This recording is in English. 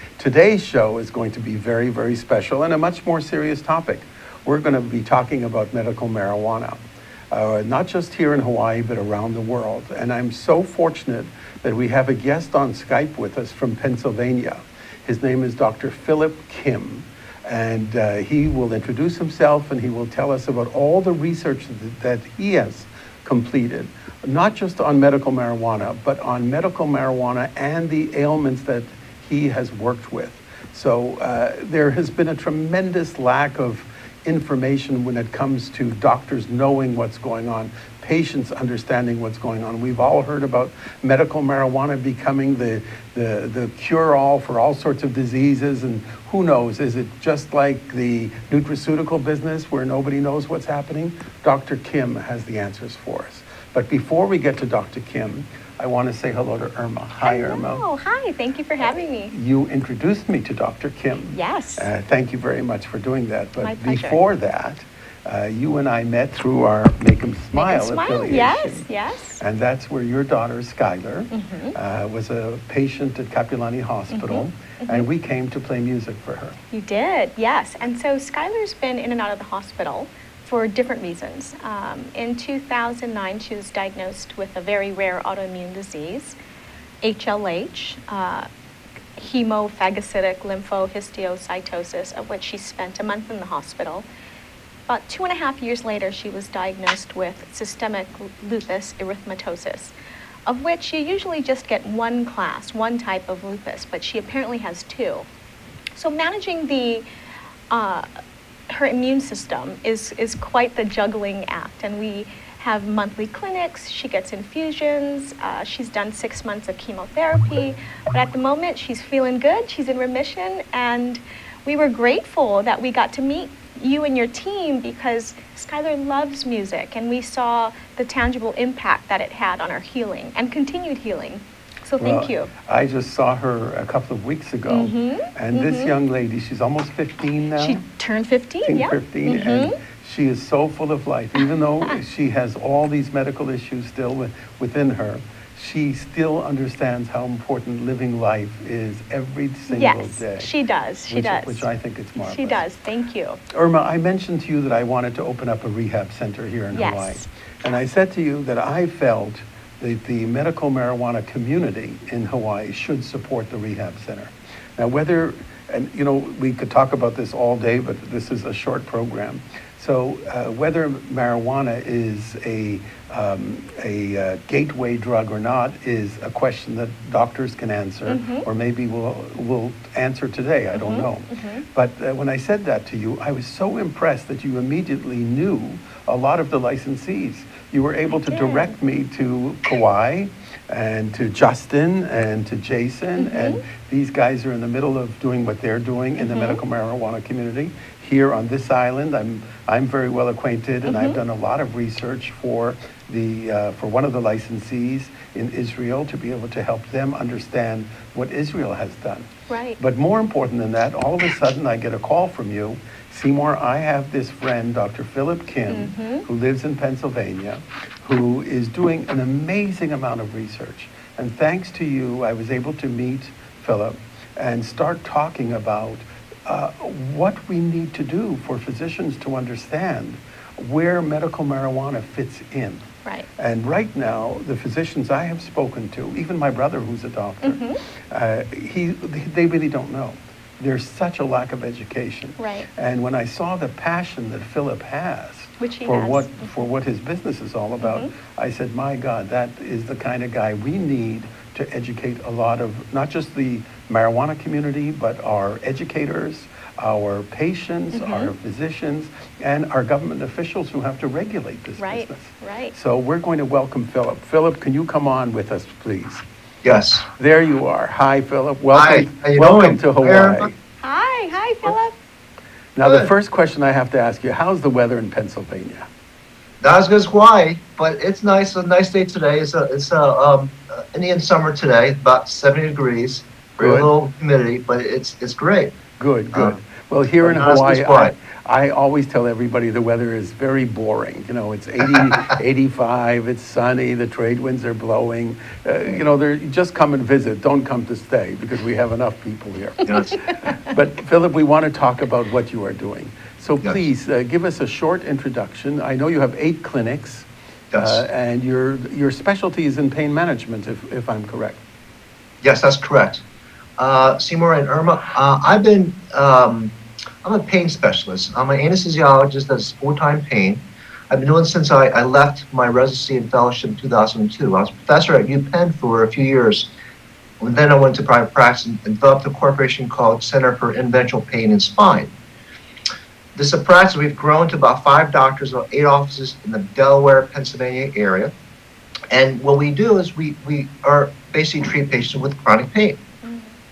Today's show is going to be very, very special and a much more serious topic. We're going to be talking about medical marijuana uh, not just here in Hawaii, but around the world. And I'm so fortunate that we have a guest on Skype with us from Pennsylvania. His name is Dr. Philip Kim. And uh, he will introduce himself and he will tell us about all the research that, that he has completed, not just on medical marijuana, but on medical marijuana and the ailments that he has worked with. So uh, there has been a tremendous lack of information when it comes to doctors knowing what's going on, patients understanding what's going on. We've all heard about medical marijuana becoming the, the, the cure-all for all sorts of diseases, and who knows, is it just like the nutraceutical business where nobody knows what's happening? Dr. Kim has the answers for us. But before we get to Dr. Kim, I want to say hello to Irma. Hi, hello. Irma. Oh, hi. Thank you for having me. You introduced me to Dr. Kim. Yes. Uh, thank you very much for doing that. But My pleasure. before that, uh, you and I met through our Make 'em Smile, Make 'em smile. affiliation. Yes, yes. And that's where your daughter, Skylar, Mhm. uh, was a patient at Kapiolani Hospital. Mhm, And we came to play music for her. You did, yes. And so Skylar's been in and out of the hospital for different reasons. Um, in 2009, she was diagnosed with a very rare autoimmune disease, HLH, uh, hemophagocytic lymphohistiocytosis, of which she spent a month in the hospital. About two and a half years later, she was diagnosed with systemic lupus erythematosus, of which you usually just get one class, one type of lupus, but she apparently has two. So managing the uh, her immune system is is quite the juggling act, and we have monthly clinics. She gets infusions. Uh, she's done six months of chemotherapy, but at the moment she's feeling good. She's in remission, and we were grateful that we got to meet you and your team because Skylar loves music, and we saw the tangible impact that it had on her healing and continued healing. So thank you. I just saw her a couple of weeks ago. Mhm, And this mhm. young lady, she's almost 15 now. She turned 15, 15, yeah. 15, and Mhm. she is so full of life. Even though she has all these medical issues still within her, she still understands how important living life is every single yes, day. she does. She which, does. Which I think it's marvelous. She does. Thank you. Irma, I mentioned to you that I wanted to open up a rehab center here in Yes. Hawaii. And I said to you that I felt that the medical marijuana community in Hawaii should support the rehab center. Now, whether, and you know, we could talk about this all day, but this is a short program. So, uh, whether marijuana is a, um, a uh, gateway drug or not is a question that doctors can answer, Mhm. or maybe we'll, will answer today. I don't Mhm, know. mhm. But uh, when I said that to you, I was so impressed that you immediately knew a lot of the licensees. You were able to direct me to Kauai and to Justin and to Jason. Mhm. And these guys are in the middle of doing what they're doing in the Mhm. medical marijuana community here on this island. I'm, I'm very well acquainted and I've Mhm. done a lot of research for, the, uh, for one of the licensees in Israel to be able to help them understand what Israel has done. Right. But more important than that, all of a sudden I get a call from you. Seymour, I have this friend, Dr. Philip Kim, Mhm. who lives in Pennsylvania, who is doing an amazing amount of research. And thanks to you, I was able to meet Philip and start talking about uh, what we need to do for physicians to understand where medical marijuana fits in. Right. And right now, the physicians I have spoken to, even my brother who's a doctor, Mhm. uh, he, they really don't know. There's such a lack of education. Right. And when I saw the passion that Philip has Which for has. what Mhm. for what his business is all about, Mhm. I said, my God, that is the kind of guy we need to educate a lot of not just the marijuana community, but our educators, our patients, Mhm. our physicians, and our government officials who have to regulate this Right, business. right. So we're going to welcome Philip. Philip, can you come on with us, please? Yes. There you are. Hi, Philip. Welcome. Hi, how you welcome doing? to Hawaii. Hi. Hi, Philip. Now, the first question I have to ask you, how's the weather in Pennsylvania? Not as good as Hawaii, but it's nice. A nice day today. It's a it's a um, uh, Indian summer today, about 70 degrees. Very Good. little humidity, but it's it's great. Good, good. Uh, Well, here in not as good Hawaii, Hawaii. I, I always tell everybody the weather is very boring. You know, it's 80, 85, it's sunny, the trade winds are blowing. Uh, you know, they're, just come and visit, don't come to stay because we have enough people here. It's- But Philip, we want to talk about what you are doing. So Yes. please uh, give us a short introduction. I know you have eight clinics, Yes. uh, and your your specialty is in pain management, if, if I'm correct. yes, that's correct. Uh, Seymour and Irma, uh, I've been um, I'm a pain specialist. I'm an anesthesiologist that's full-time pain. I've been doing it since I, I left my residency and fellowship in 2002. I was a professor at UPenn for a few years. And then I went to private practice and developed a corporation called Center for Interventional Pain and Spine. This is a practice we've grown to about five doctors, about eight offices in the Delaware, Pennsylvania area. And what we do is we, we are basically treat patients with chronic pain. Mm-hmm.